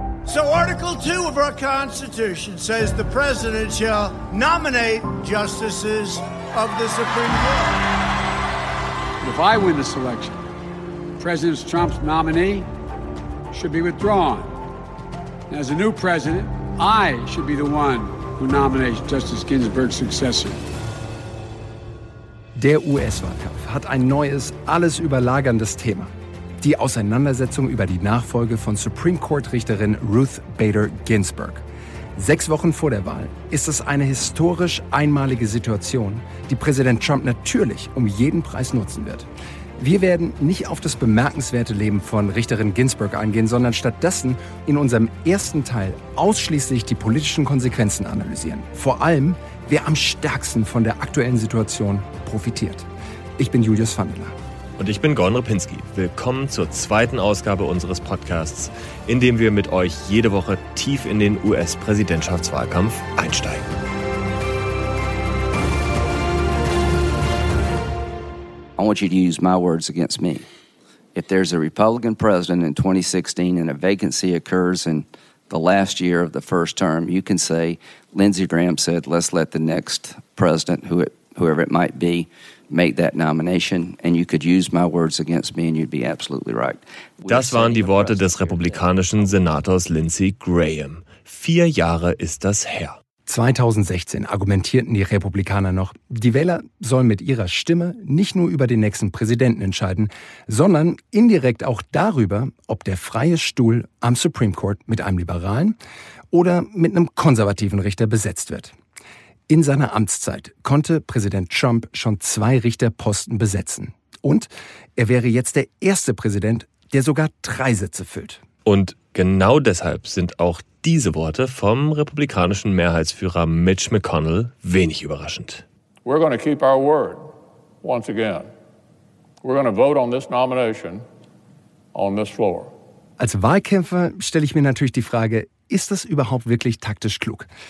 So, Article 2 of our Constitution says the President shall nominate justices of the Supreme Court. If I win this election, President Trump's nominee should be withdrawn. As a new president, I should be the one who nominates Justice Ginsburg's successor. Der US-Wahlkampf hat ein neues, alles überlagerndes Thema. Die Auseinandersetzung über die Nachfolge von Supreme Court-Richterin Ruth Bader Ginsburg. Sechs Wochen vor der Wahl ist es eine historisch einmalige Situation, die Präsident Trump natürlich um jeden Preis nutzen wird. Wir werden nicht auf das bemerkenswerte Leben von Richterin Ginsburg eingehen, sondern stattdessen in unserem ersten Teil ausschließlich die politischen Konsequenzen analysieren. Vor allem, wer am stärksten von der aktuellen Situation profitiert. Ich bin Julius Vandela. Und ich bin Gordon Repinski. Willkommen zur zweiten Ausgabe unseres Podcasts, in dem wir mit euch jede Woche tief in den US-Präsidentschaftswahlkampf einsteigen. I want you to use my words against me. If there's a Republican president in 2016 and a vacancy occurs in the last year of the first term, you can say Lindsey Graham said, let's let the next president, who it, whoever it might be, make that nomination, and you could use my words against me, and you'd be absolutely right. Das waren die Worte des republikanischen Senators Lindsey Graham. Vier Jahre ist das her. 2016 argumentierten die Republikaner noch, die Wähler sollen mit ihrer Stimme nicht nur über den nächsten Präsidenten entscheiden, sondern indirekt auch darüber, ob der freie Stuhl am Supreme Court mit einem liberalen oder mit einem konservativen Richter besetzt wird. In seiner Amtszeit konnte Präsident Trump schon zwei Richterposten besetzen. Und er wäre jetzt der erste Präsident, der sogar drei Sitze füllt. Und genau deshalb sind auch diese Worte vom republikanischen Mehrheitsführer Mitch McConnell wenig überraschend. We're going to keep our word once again. We're going to vote on this nomination on this floor. Als Wahlkämpfer stelle ich mir natürlich die Frage, ist das überhaupt wirklich taktisch klug?